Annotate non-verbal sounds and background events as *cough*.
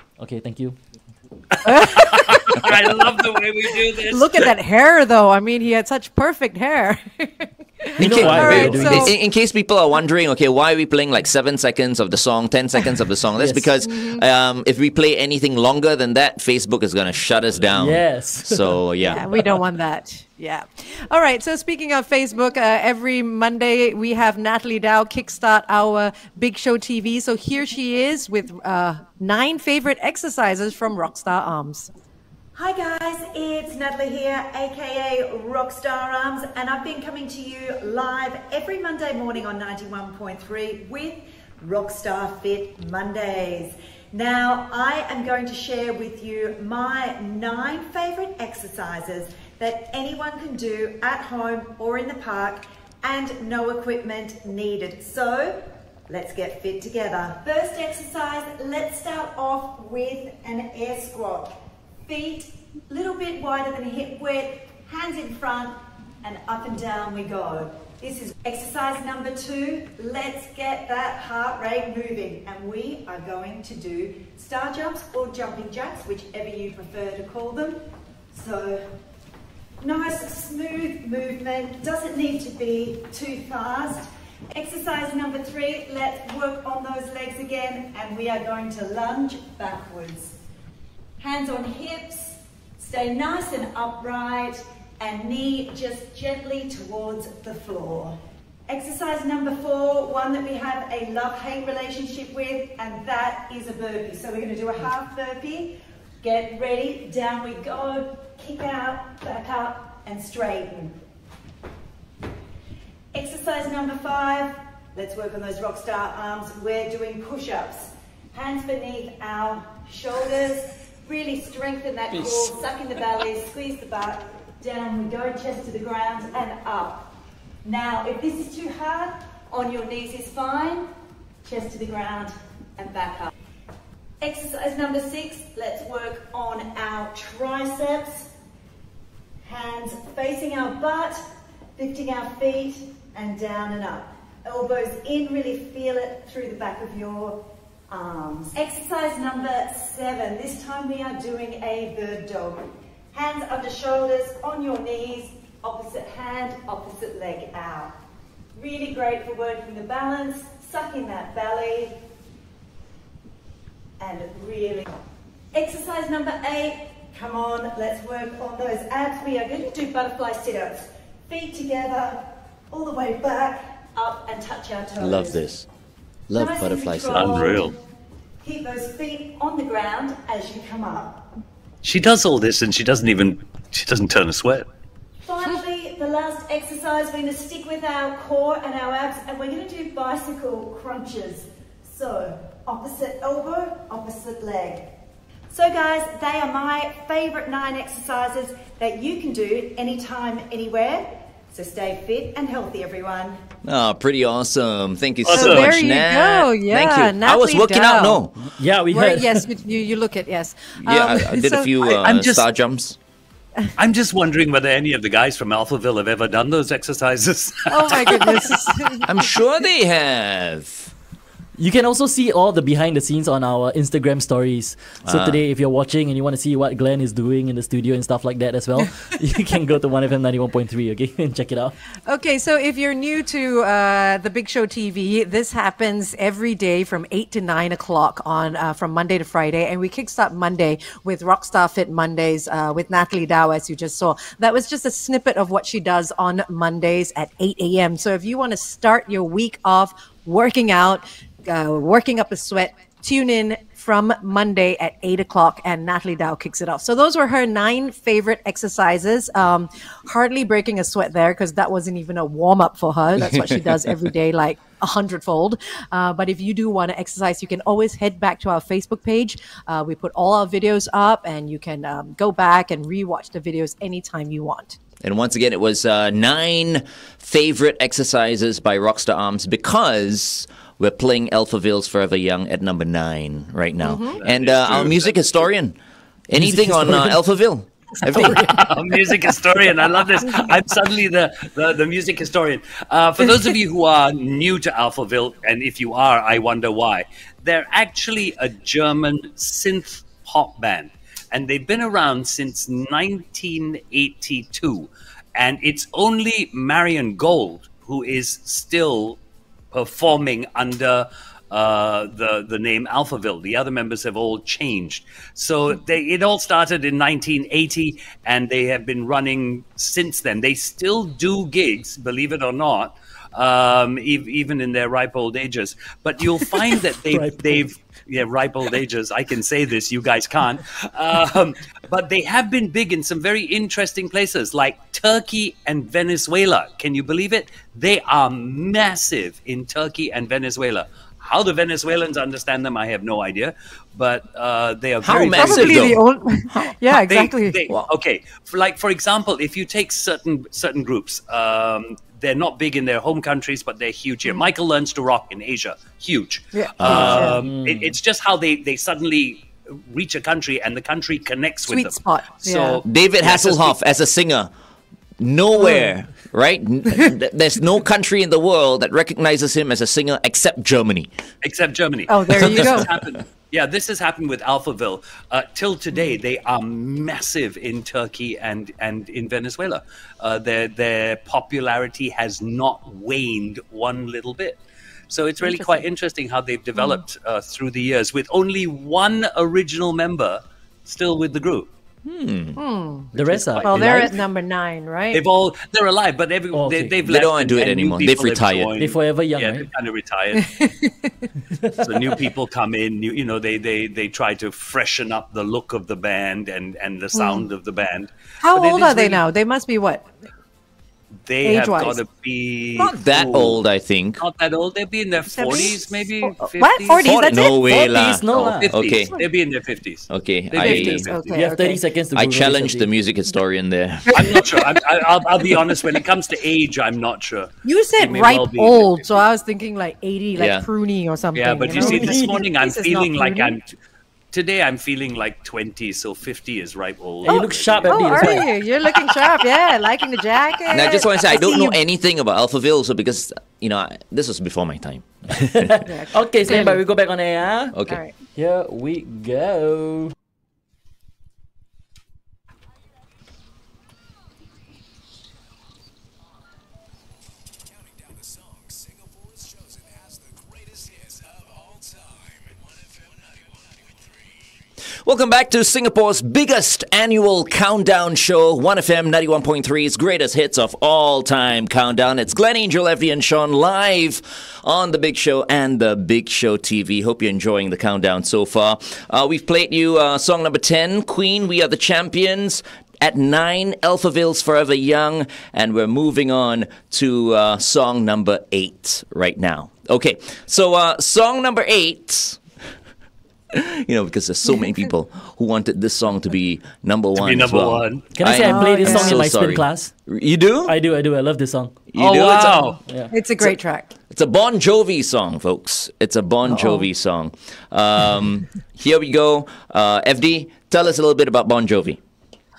okay, thank you. *laughs* I love the way we do this. Look at that hair, though. I mean, he had such perfect hair. In, *laughs* know ca- why we're in- doing in- in case people are wondering, okay, why are we playing like seven seconds of the song, 10 seconds of the song? That's Yes. because um, if we play anything longer than that, Facebook is going to shut us down. Yes. *laughs* So, Yeah, yeah. we don't want that. Yeah. All right. So speaking of Facebook, uh, every Monday we have Natalie Dow kickstart our Big Show TV. So here she is with uh, nine favorite exercises from Rockstar Arms. Hi guys, it's Natalie here, aka Rockstar Arms, and I've been coming to you live every Monday morning on 91.3 with Rockstar Fit Mondays. Now, I am going to share with you my nine favorite exercises that anyone can do at home or in the park and no equipment needed. So, let's get fit together. First exercise, let's start off with an air squat feet a little bit wider than hip width, hands in front, and up and down we go. This is exercise number two. Let's get that heart rate moving. And we are going to do star jumps or jumping jacks, whichever you prefer to call them. So, nice, smooth movement. Doesn't need to be too fast. Exercise number three, let's work on those legs again, and we are going to lunge backwards. Hands on hips, stay nice and upright, and knee just gently towards the floor. Exercise number four, one that we have a love-hate relationship with, and that is a burpee. So we're going to do a half burpee. Get ready, down we go, kick out, back up, and straighten. Exercise number five, let's work on those rockstar arms. We're doing push-ups. Hands beneath our shoulders. Really strengthen that core, suck in the belly, squeeze the butt. Down we go, chest to the ground and up. Now, if this is too hard, on your knees is fine. Chest to the ground and back up. Exercise number six, let's work on our triceps. Hands facing our butt, lifting our feet and down and up. Elbows in, really feel it through the back of your arms. Exercise number seven, this time we are doing a bird dog. Hands under shoulders, on your knees, opposite hand, opposite leg out. Really great for working the balance, sucking that belly, and really. Exercise number eight, come on, let's work on those abs. We are going to do butterfly sit-ups. Feet together, all the way back, up and touch our toes. Love this. Love Nice and butterfly controlled. Unreal. Keep those feet on the ground as you come up. She does all this and she doesn't even she doesn't turn a sweat. Finally, the last exercise, we're going to stick with our core and our abs and we're going to do bicycle crunches. So, opposite elbow, opposite leg. So guys, they are my favorite nine exercises that you can do anytime, anywhere. So stay fit and healthy, everyone. Oh, pretty awesome. Thank you Awesome. so So much, there you Nat. go. Yeah, Thank you. I was Natalie working out, no. Yeah, we Well, heard. yes, you, you look at yes. Yeah, Um, I, I did so- a few I- uh, I'm just- star jumps. I'm just wondering whether any of the guys from Alphaville have ever done those exercises. Oh my goodness. *laughs* I'm sure they have. You can also see all the behind the scenes on our Instagram stories. So Ah. today, if you're watching and you want to see what Glenn is doing in the studio and stuff like that as well, *laughs* *laughs* you can go to 1FM 91.3, okay, *laughs* and check it out. Okay, so if you're new to uh, the Big Show TV, this happens every day from eight to nine o'clock on uh, from Monday to Friday, and we kickstart Monday with Rockstar Fit Mondays uh, with Natalie Dow, as you just saw. That was just a snippet of what she does on Mondays at eight a.m. So if you want to start your week off working out, uh, working up a sweat, tune in from Monday at 8 o'clock, and Natalie Dow kicks it off. So, those were her nine favorite exercises. Um, hardly breaking a sweat there because that wasn't even a warm up for her. That's what she does every day, *laughs* like a hundredfold. Uh, but if you do want to exercise, you can always head back to our Facebook page. Uh, we put all our videos up, and you can um, go back and rewatch the videos anytime you want. And once again, it was uh, nine favorite exercises by Rockstar Arms because we're playing Alphaville's Forever Young at number nine right now. Mm-hmm. And uh, our music historian, anything on uh, Alphaville? *laughs* A music historian. I love this. I'm suddenly the, the, the music historian. Uh, for those of you who are new to Alphaville, and if you are, I wonder why, they're actually a German synth pop band. And they've been around since 1982. And it's only Marian Gold who is still performing under uh, the the name Alphaville. The other members have all changed. So they, it all started in 1980, and they have been running since then. They still do gigs, believe it or not, um, ev- even in their ripe old ages. But you'll find that *laughs* they've they've yeah ripe old ages. I can say this, you guys can't. Um, but they have been big in some very interesting places like Turkey and Venezuela. Can you believe it? They are massive in Turkey and Venezuela. How the Venezuelans understand them, I have no idea. But uh, they are How very, very massive, Probably though? the only. *laughs* yeah, they- exactly. they- okay, for like for example, if you take certain certain groups, um, they're not big in their home countries, but they're huge here. Michael learns to rock in Asia, huge. Yeah. Um, it- it's just how they they suddenly reach a country and the country connects with them. Sweet them. spot, So David Yes, that's Hasselhoff as a singer. Nowhere, right? There's no country in the world that recognizes him as a singer except Germany. except Germany. Oh, there So you go. Yeah, this has happened with Alphaville. Uh, till today, they are massive in Turkey and, and in Venezuela. Uh, their their popularity has not waned one little bit. So it's really quite interesting how they've developed uh, through the years, with only one original member still with the group. Hmm. Hmm. The rest are. well, they're alive. at number nine, right? They've all they're alive, but every, Oh, they, okay. they've They left don't wanna do it anymore. They've people have retired. joined. They're forever young, yeah, right? they're kind of retired. *laughs* so new people come in. New, you know, they they they try to freshen up the look of the band and and the hmm. sound of the band. How But old is are they now? They must be what? They have Age-wise. got to be Not that ooh, old, I think. Not that old. They'll be in their forties, maybe. Oh, 50s. what? 40s? That's no it? way, lah. 40s, no lah. 50s. Okay. They'll be in their fifties. Okay, They'll I- be in their 50s, 50s. okay. You have 30 seconds to I Google challenge the music historian there. *laughs* I'm not sure. I'm, I, I'll, I'll be honest. When it comes to age, I'm not sure. You said It may ripe well be in their old, so I was thinking like 80, like Yeah. pruny or something. Yeah, but you know? see, this morning I'm *laughs* This is not feeling like. I'm. Today I'm feeling like 20, so 50 is ripe old. Yeah, you look oh, sharp, Oh, Abdi. that's are you? You're looking sharp. Yeah, liking the jacket. And I just want to say, I don't know you- anything about Alphaville, so because, you know, I- this was before my time. *laughs* Okay, stand by. We go back on air. Okay. All right. Here we go. Welcome back to Singapore's biggest annual countdown show, 1FM 91.3's greatest hits of all time countdown. It's Glenn Angel, FD, and Sean live on The Big Show and The Big Show TV. Hope you're enjoying the countdown so far. Uh, we've played you uh, song number 10, Queen, We Are the Champions. At 9, Alphaville's Forever Young. And we're moving on to uh, song number 8 right now. Okay, so uh, song number 8 you know, because there's so many *laughs* people who wanted this song to be number one. To be as number well. one. Can I say I, played this yeah. song in So my spin class? You do? I do, I do. I love this song. you oh do? It's a- wow! Yeah. It's a great track. It's a Bon Jovi song, folks. It's a Bon Jovi song. Um, *laughs* here we go. Uh, FD, tell us a little bit about Bon Jovi.